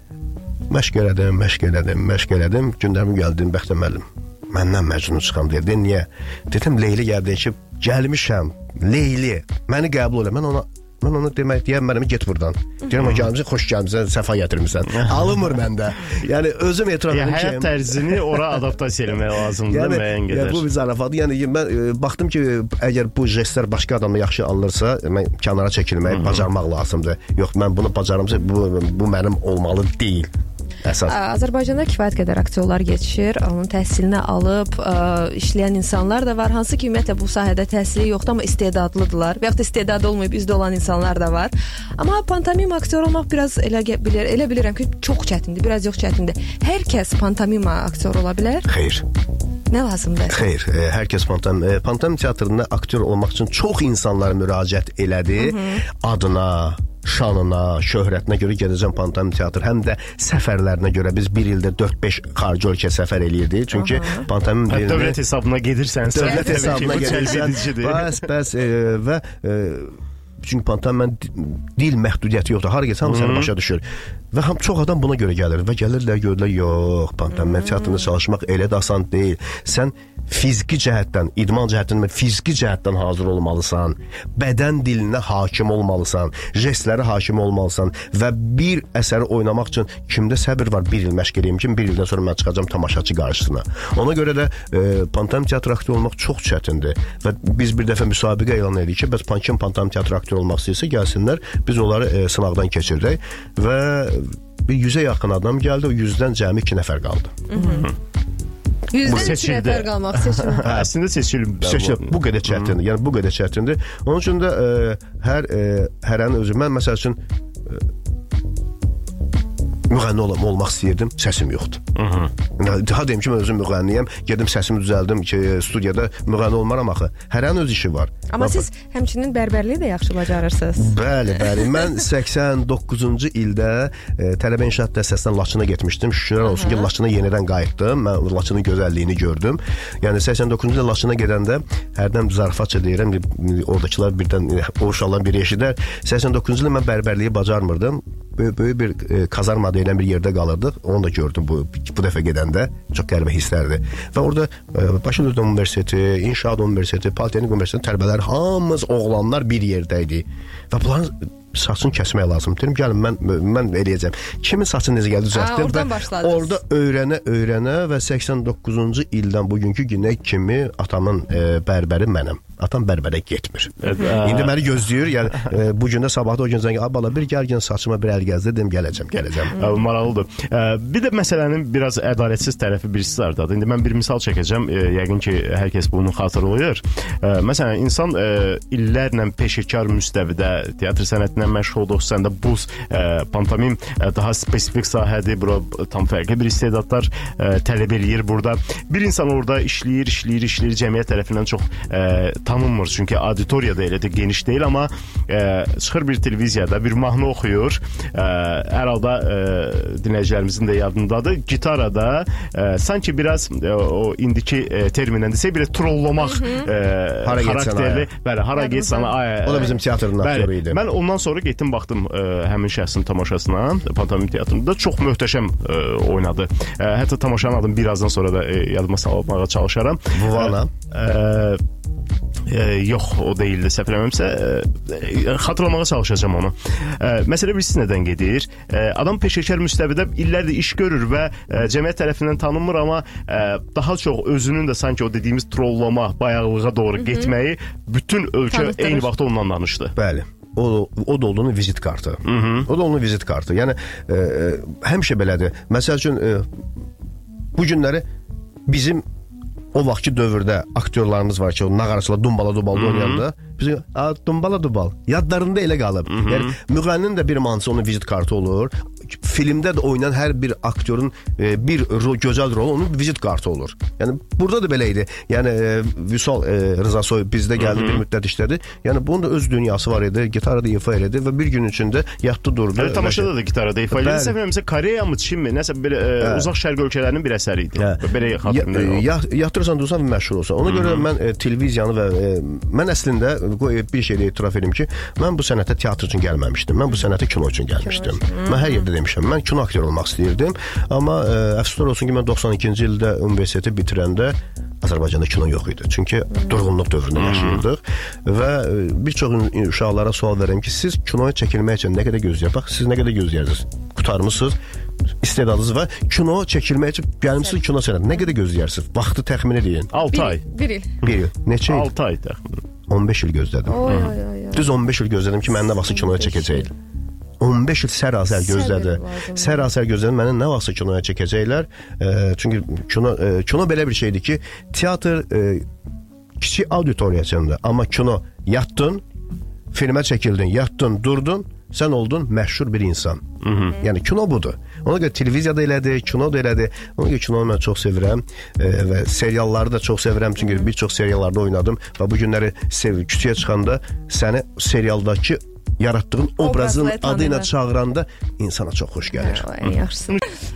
Məşq elədim, məşq elədim, məşq elədim. Gündəmim gəldim Bəxtər müəllim. Məndən Məcnun çıxan dedi. Niyə? Dedim Leyli gəldi ki, gəlmişəm. Leyli, məni qəbul elə. Mən ona Mən ona demək deyəm mənə get burdan. Deyirəm gəlmisən, xoş gəlmisən, səfa gətirmisən. Alınmır məndə. Yəni özüm etiraf Yəni edirəm həyat ki, tərzini ora adaptasiya etmək lazımdır Yəni, müəyyən yəni qədər. bu bir zarafatdır. Yəni mən e, baxdım ki, əgər bu jestlər başqa adamla yaxşı alınırsa, mən kənara çəkilməyi bacarmaq lazımdır. Yox, mən bunu bacarımsa bu bu mənim olmalı deyil. Əsas. Azərbaycanda kifayət qədər aktyorlar yetişir, onun təhsilini alıb ə, işləyən insanlar da var. Hansı ki, ümumiyyətlə bu sahədə təhsili yoxdur, amma istedadlıdırlar. Və yaxud da istedadı olmayıb üzdə olan insanlar da var. Amma pantomima aktyor olmaq biraz elə bilir, elə bilirəm ki, çox çətindir, biraz yox çətindir. Hər kəs pantomima aktyor ola bilər. Xeyr. Nə lazımdır? Xeyr, e, hər kəs pantom e, pantom teatrında aktyor olmaq üçün çox insanlar müraciət elədi. Adına, şanına, şöhrətinə görə gedəcəm pantom teatr, həm də səfərlərinə görə biz bir ildə 4-5 xarici ölkə səfər eləyirdik. Çünki pantomim Hə, dilini- Dövlət hesabına gedirsənsə, dövlət hesabına cəlbedicidir. Bəs, bəs e, və e, çünki pantomim di- dil məhdudiyyəti yoxdur. Hara getsən səni başa düşür. Və həm çox adam buna görə gəlir və gəlirlər görürlər, yox, pantomim teatrında çalışmaq elə də asan deyil. Sən fiziki cəhətdən, idman cəhətdən, fiziki cəhətdən hazır olmalısan. Bədən dilinə hakim olmalısan, jestlərə hakim olmalısan və bir əsəri oynamaq üçün kimdə səbir var? 1 il məşq eləyim ki, 1 ildən sonra mən çıxacağam tamaşaçı qarşısına. Ona görə də e, pantom teatr aktyoru olmaq çox çətindir və biz bir dəfə müsabiqə elan etdik ki, bəs pankim pantom teatr aktyoru olmaq istəyirsə gəlsinlər, biz onları e, sınaqdan keçirdik və bir 100-ə yaxın adam gəldi, o 100-dən cəmi 2 nəfər qaldı. Yüzdən iki seçildi. nəfər qalmaq seçildi. Hə, Əslində seçilim. Seçil, bu qədər çətindir. Yəni bu qədər çətindir. Onun üçün də e, hər e, hərənin özü mən məsəl üçün e, müğənni ol olmaq istəyirdim, səsim yoxdur. Yəni, Daha deyim ki, mən özüm müğənniyəm, gedim səsimi düzəldim ki, studiyada müğənni olmaram axı. Hərənin öz işi var. Amma Bax- siz həmçinin bərbərliyi də yaxşı bacarırsınız. Bəli, bəli. Mən 89-cu ildə e, tələbə inşaat dəstəsindən Laçına getmişdim. Şükürlər olsun ki, Laçına yenidən qayıtdım. Mən Laçının gözəlliyini gördüm. Yəni 89-cu ildə Laçına gedəndə hərdən zarafatça deyirəm, oradakılar birdən e, o uşaqların biri eşidər. 89-cu ildə mən bərbərliyi bacarmırdım. Böyük, bir e, kazarma deyilən bir yerdə qalırdıq. Onu da gördüm bu bu dəfə gedəndə. Çox qəribə hisslərdir. Və orada e, Bakı Universiteti, İnşaat Universiteti, Politexnik Universiteti tələbələr hamımız oğlanlar bir yerdə idi. Və bunların saçını kəsmək lazım. Dedim gəlin mən mən eləyəcəm. Kimin saçını necə gəldi düzəltdim və orada öyrənə öyrənə və 89-cu ildən bugünkü günə kimi atamın e, bərbəri mənəm. Atam bərbərə getmir. İndi məni gözləyir. Yəni e, bu gün də sabahda o gün zəng "A, bala bir gəl gün saçıma bir əl gəzdir dedim gələcəm, gələcəm. Maraqlıdır. Ə, Bir də məsələnin biraz ədalətsiz tərəfi birisi zardadır. İndi mən bir misal çəkəcəm. Ə, Yəqin ki, hər kəs bunu xatırlayır. Ə, Məsələn, insan ə, illərlə peşəkar müstəvidə teatr sənətinə məşğul olduqsa, səndə bu ə, pantomim ə, daha spesifik sahədir. Bura tam fərqli bir istedadlar ə, tələb eləyir burada. Bir insan orada işləyir, işləyir, işləyir, cəmiyyət tərəfindən çox ə, tanınmır. Çünki auditoriya da elə də geniş deyil, amma ə, çıxır bir televiziyada bir mahnı oxuyur. Ə, hər halda ə, dinləyicilərimizin də yadındadır. Gitarada ə, sanki biraz ə, o indiki ə, terminlə desək belə trollamaq ə, Hara getsən xarakterli. Bəli, hara getsən ay. O da bizim teatrın aktyoru idi. Mən ondan sonra getdim baxdım ə, həmin şəxsin tamaşasına, pantomim teatrında çox möhtəşəm ə, oynadı. Ə, hətta tamaşanın adını birazdan sonra da ə, yadıma salmağa çalışaram. Vuvana. Ə, E, yox, o deyildi. Səhv eləmirəmsə, e, xatırlamağa çalışacağam onu. Məsələ bilirsiniz nədən gedir? Adam peşəkar müstəvidə illərdir iş görür və e, cəmiyyət tərəfindən tanınmır, amma e, daha çox özünün də sanki o dediyimiz trollama, bayaqlığa doğru getməyi bütün ölkə eyni vaxtda ondan danışdı. Bəli. O o da onun vizit kartı. Hı -hı. O da onun vizit kartı. Yəni e, həmişə belədir. Məsəl üçün e, bu günləri bizim o vaxtki dövrdə aktyorlarımız var ki, o nağaraçılar dumbala dubal oynayanda biz a dumbala dubal yadlarında elə qalıb. Yəni müğənninin də bir mansı onun vizit kartı olur. Filmdə də oynayan hər bir aktyorun e, bir ro gözəl rolu onun vizit kartı olur. Yəni burada da belə idi. Yəni e, Vüsal e, Rıza Soy bizdə gəldi bir müddət işlədi. Yəni bunun da öz dünyası var idi. Gitarda ifa elədi və bir gün içində yatdı durdu. Hələ tamaşada da gitarada ifa edir. Bəli. Səhv eləmirəmsə Koreya mı, Çin mi, nəsə belə e, uzaq şərq ölkələrinin bir əsəri idi. Hə. Belə xatırlayıram. ya, yatırsan dursan və məşhur olsan. Ona görə mən e, televiziyanı və e, mən əslində qoy bir şey də etiraf edim ki, mən bu sənətə teatr üçün gəlməmişdim. Mən bu sənətə kino üçün gəlmişdim. Mən hər yerdə demişəm, mən kino aktyoru olmaq istəyirdim, amma e, əfsuslar olsun ki, mən 92-ci ildə universiteti bitirəndə Azərbaycanda kino yox idi. Çünki durğunluq dövründə yaşayırdıq və e, bir çox uşaqlara sual verirəm ki, siz kinoya çəkilmək üçün nə qədər gözləyir? Bax, siz nə qədər gözləyirsiniz? Qutarmısınız? istedadınız var. Kino çəkilmək üçün gəlmisiniz kino sənətinə. Nə qədər gözləyirsiniz? Vaxtı təxmin edin. 6 ay. Bir il. Bir il. Neçə il? 6 ay təxminən. 15 il gözlədim. Oy oy oy. oy. Düz 15 il gözlədim ki, məndən nə vaxtsa kinoya çəkəcəklər. 15 il sərasər gözlədi. Səbir lazımdır. Sərasər gözlədi məndən nə vaxtsa kinoya çəkəcəklər. E, çünki kino e, kino belə bir şeydir ki, teatr e, kiçik auditoriyasında, amma kino yatdın, filmə çəkildin, yatdın, durdun, sən oldun məşhur bir insan. Hı -hı. Yəni kino budur. Ona görə televiziyada elədi, kino da elədi. Ona görə kinonu mən çox sevirəm e, və serialları da çox sevirəm çünki bir çox seriallarda oynadım və bu günləri sev küçəyə çıxanda səni serialdakı yaratdığın obrazın adı ilə çağıranda insana çox xoş gəlir. Ən yaxşısı.